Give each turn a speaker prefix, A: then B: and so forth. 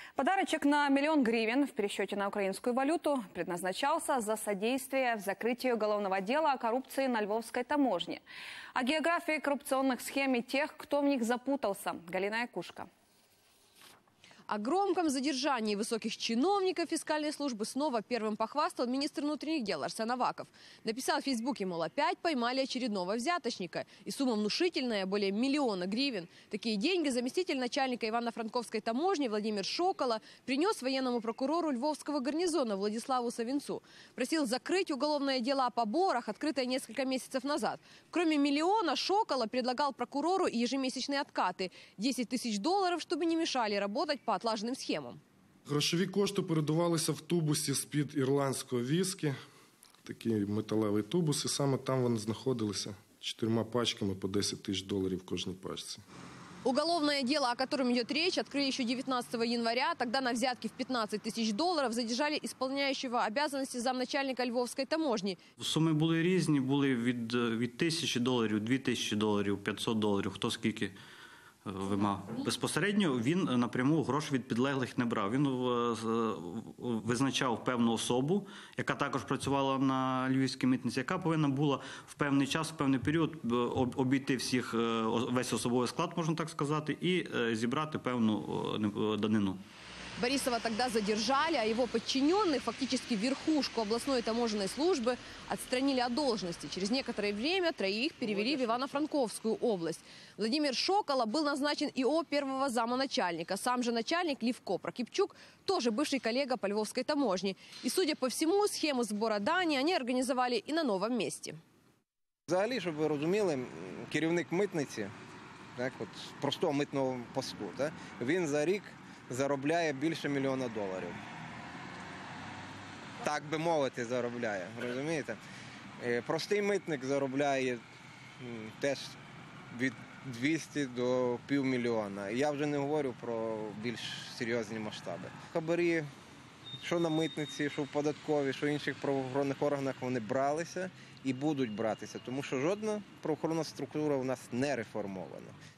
A: Подарочек на миллион гривен в пересчете на украинскую валюту предназначался за содействие в закрытии уголовного дела о коррупции на Львовской таможне. О географии коррупционных схем и тех, кто в них запутался. Галина Якушка.
B: О громком задержании высоких чиновников фискальной службы снова первым похвастал министр внутренних дел Арсен Аваков. Написал в Фейсбуке, мол, опять поймали очередного взяточника. И сумма внушительная, более миллиона гривен. Такие деньги заместитель начальника Ивано-Франковской таможни Владимир Шокола принес военному прокурору Львовского гарнизона Владиславу Савинцу. Просил закрыть уголовное дело о поборах, открытое несколько месяцев назад. Кроме миллиона, Шокола предлагал прокурору ежемесячные откаты. 10 тысяч долларов, чтобы не мешали работать по отлаженим схемам.
C: Грошові кошти передавалися в тубусі з під ірландського віскі, такі металеві тубуси. Саме там вони знаходилися чотирма пачками по 10 тисяч доларів кожній пачці.
B: Уголовное дело, о котором идет речь, открыли еще 19 января. Тогда на взятки в 15 тысяч долларов задержали исполняющего обязанности замначальника Львовской таможни.
D: Суммы были разные, были от тысячи долларов, доларів, тысячи долларов, доларів, 500 доларів, хто скільки. Вимагав. Безпосередньо він напряму гроші від підлеглих не брав. Він е, визначав певну особу, яка також працювала на львівській митниці, яка повинна була в певний час, в певний період е, об- обійти всіх, е, весь особовий склад, можна так сказати, і е, зібрати певну е, е, данину.
B: Борисова тогда задержали, а его подчиненные, фактически верхушку областной таможенной службы, отстранили от должности. Через некоторое время троих перевели в Ивано-Франковскую область. Владимир Шокола был назначен ИО первого замначальника. Сам же начальник Левко Прокипчук, тоже бывший коллега по Львовской таможне. И, судя по всему, схему сбора дани они организовали и на новом месте.
E: Взагалі, щоб ви розуміли, керевник митниці, так, от, простого митного посту, так, він за рік заробляє більше мільйона доларів. Так би мовити, заробляє. Розумієте? Е, Простий митник заробляє теж від 200 до півмільйона. Я вже не говорю про більш серйозні масштаби. Хабарі, що на митниці, що в податковій, що в інших правоохоронних органах вони бралися і будуть братися, тому що жодна правоохоронна структура у нас не реформована.